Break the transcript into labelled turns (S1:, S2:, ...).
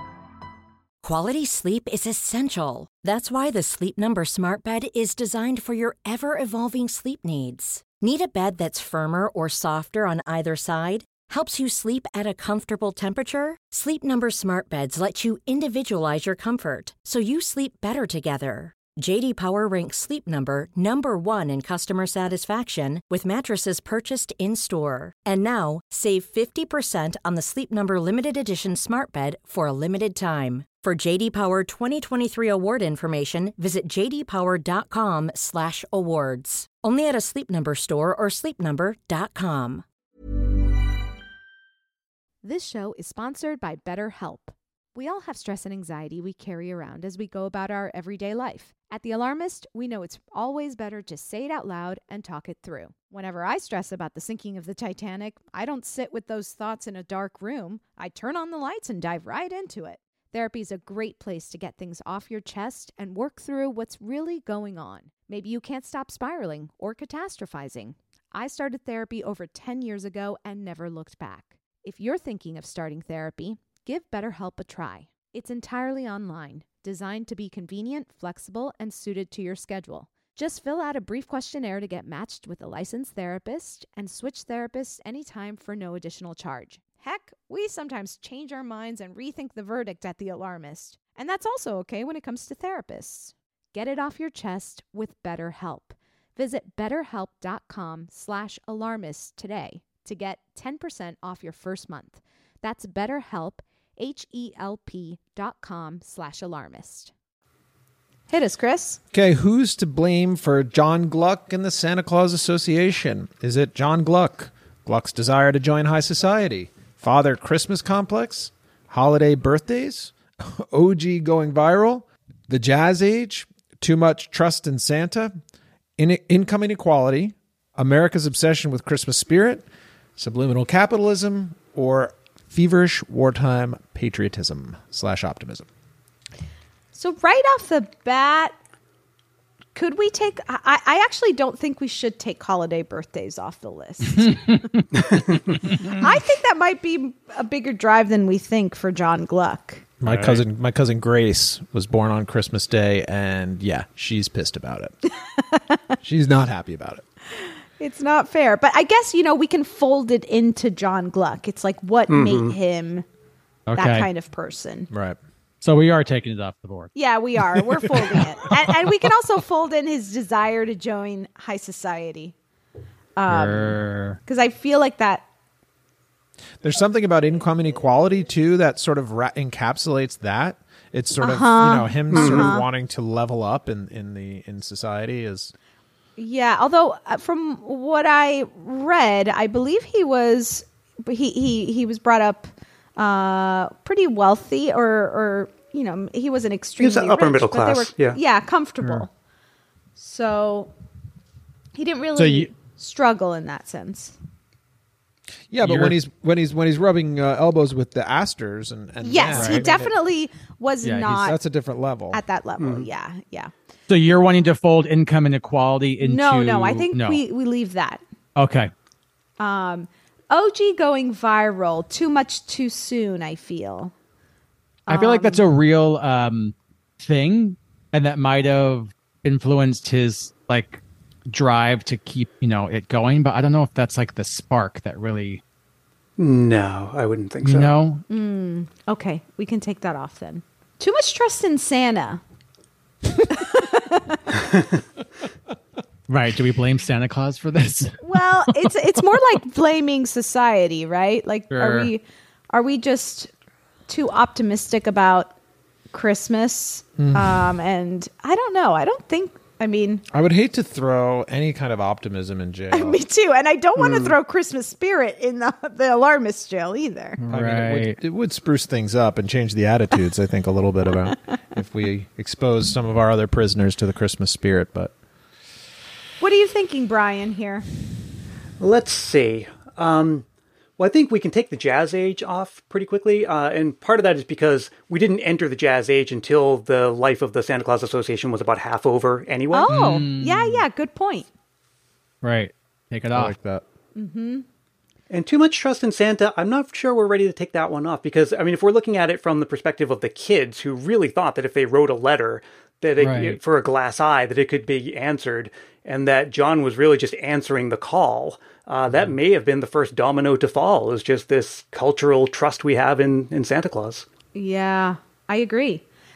S1: Quality sleep is essential. That's why the Sleep Number Smart Bed is designed for your ever evolving sleep needs. Need a bed that's firmer or softer on either side? Helps you sleep at a comfortable temperature? Sleep Number Smart Beds let you individualize your comfort so you sleep better together. JD Power ranks Sleep Number number 1 in customer satisfaction with mattresses purchased in-store. And now, save 50% on the Sleep Number limited edition Smart Bed for a limited time. For JD Power 2023 award information, visit jdpower.com/awards. Only at a Sleep Number store or sleepnumber.com.
S2: This show is sponsored by BetterHelp. We all have stress and anxiety we carry around as we go about our everyday life. At The Alarmist, we know it's always better to say it out loud and talk it through. Whenever I stress about the sinking of the Titanic, I don't sit with those thoughts in a dark room. I turn on the lights and dive right into it. Therapy is a great place to get things off your chest and work through what's really going on. Maybe you can't stop spiraling or catastrophizing. I started therapy over 10 years ago and never looked back. If you're thinking of starting therapy, give BetterHelp a try. It's entirely online, designed to be convenient, flexible, and suited to your schedule. Just fill out a brief questionnaire to get matched with a licensed therapist and switch therapists anytime for no additional charge. Heck, we sometimes change our minds and rethink the verdict at The Alarmist. And that's also okay when it comes to therapists. Get it off your chest with BetterHelp. Visit betterhelp.com slash alarmist today to get 10% off your first month. That's BetterHelp, H-E-L-P dot com slash alarmist. Hit us, Chris.
S3: Okay, who's to blame for John Gluck and the Santa Claus Association? Is it John Gluck? Gluck's desire to join high society? Father Christmas complex? Holiday birthdays? OG going viral? The jazz age? Too much trust in Santa? In- income inequality? America's obsession with Christmas spirit? Subliminal capitalism? Or feverish wartime patriotism slash optimism?
S2: So right off the bat, could we take? I, I actually don't think we should take holiday birthdays off the list. I think that might be a bigger drive than we think for John Gluck.
S3: My cousin, my cousin Grace was born on Christmas Day, and yeah, she's pissed about it. she's not happy about it.
S2: It's not fair, but I guess you know we can fold it into John Gluck. It's like what
S3: Mhm.
S2: made him
S4: Okay.
S2: that kind of person.
S3: Right.
S4: So we are taking it off the board.
S2: Yeah, we are. We're folding it, and, and we can also fold in his desire to join high society. Um,
S4: Sure.
S2: because I feel like that.
S3: There's something about income inequality too that sort of ra- encapsulates that. It's sort of
S2: Uh-huh.
S3: you know him sort
S2: Uh-huh.
S3: of wanting to level up in in the in society is
S2: Yeah, although uh, from what I read, I believe he was he he he was brought up uh, pretty wealthy, or or you know he was an extremely
S5: upper
S2: rich,
S5: middle
S2: but they
S5: class,
S2: were-
S5: yeah.
S2: yeah, comfortable. So he didn't really
S3: So you-
S2: struggle in that sense.
S3: yeah. But
S4: You're-
S3: when he's when he's when he's rubbing uh, elbows with the Astors and, and
S2: Yes,
S3: yeah,
S2: he
S3: I mean, it-
S2: definitely was
S4: Yeah,
S2: not
S3: that's a different level.
S2: at that level. Yeah, yeah.
S4: So you're wanting to fold income inequality into
S2: no, no, I think
S4: no.
S2: we we leave that.
S4: Okay.
S2: Um, OG going viral too much too soon. I feel.
S4: I feel like that's a real um, thing, and that might have influenced his like drive to keep you know it going. But I don't know if that's like the spark that really
S5: No, I wouldn't think so.
S4: No.
S2: Mm, okay, we can take that off then. Too much trust in Santa.
S4: Right? Do we blame Santa Claus for this?
S2: Well, it's it's more like blaming society, right? Like, are we are we just too optimistic about Christmas?
S4: Hmm.
S2: Um, and I don't know. I don't think I mean,
S3: I would hate to throw any kind of optimism in jail.
S2: me too. And I don't want to
S3: Mm.
S2: throw Christmas spirit in the, the alarmist jail either.
S3: I mean, it, would, it would spruce things up and change the attitudes, I think, a little bit about if we expose some of our other prisoners to the Christmas spirit. But
S2: What are you thinking, Brian, here?
S5: Let's see. Um, well, I think we can take the Jazz Age off pretty quickly, uh, and part of that is because we didn't enter the Jazz Age until the life of the Santa Claus Association was about half over anyway.
S2: Oh, yeah, yeah. Good point.
S4: Right. Take it
S3: I
S4: off.
S3: like that.
S2: Mm-hmm.
S5: And too much trust in Santa, I'm not sure we're ready to take that one off because, I mean, if we're looking at it from the perspective of the kids who really thought that if they wrote a letter that it,
S4: Right.
S5: for a glass eye, that it could be answered, and that John was really just answering the call, uh, that may have been the first domino to fall, is just this cultural trust we have in, in Santa Claus.
S2: Yeah, I agree.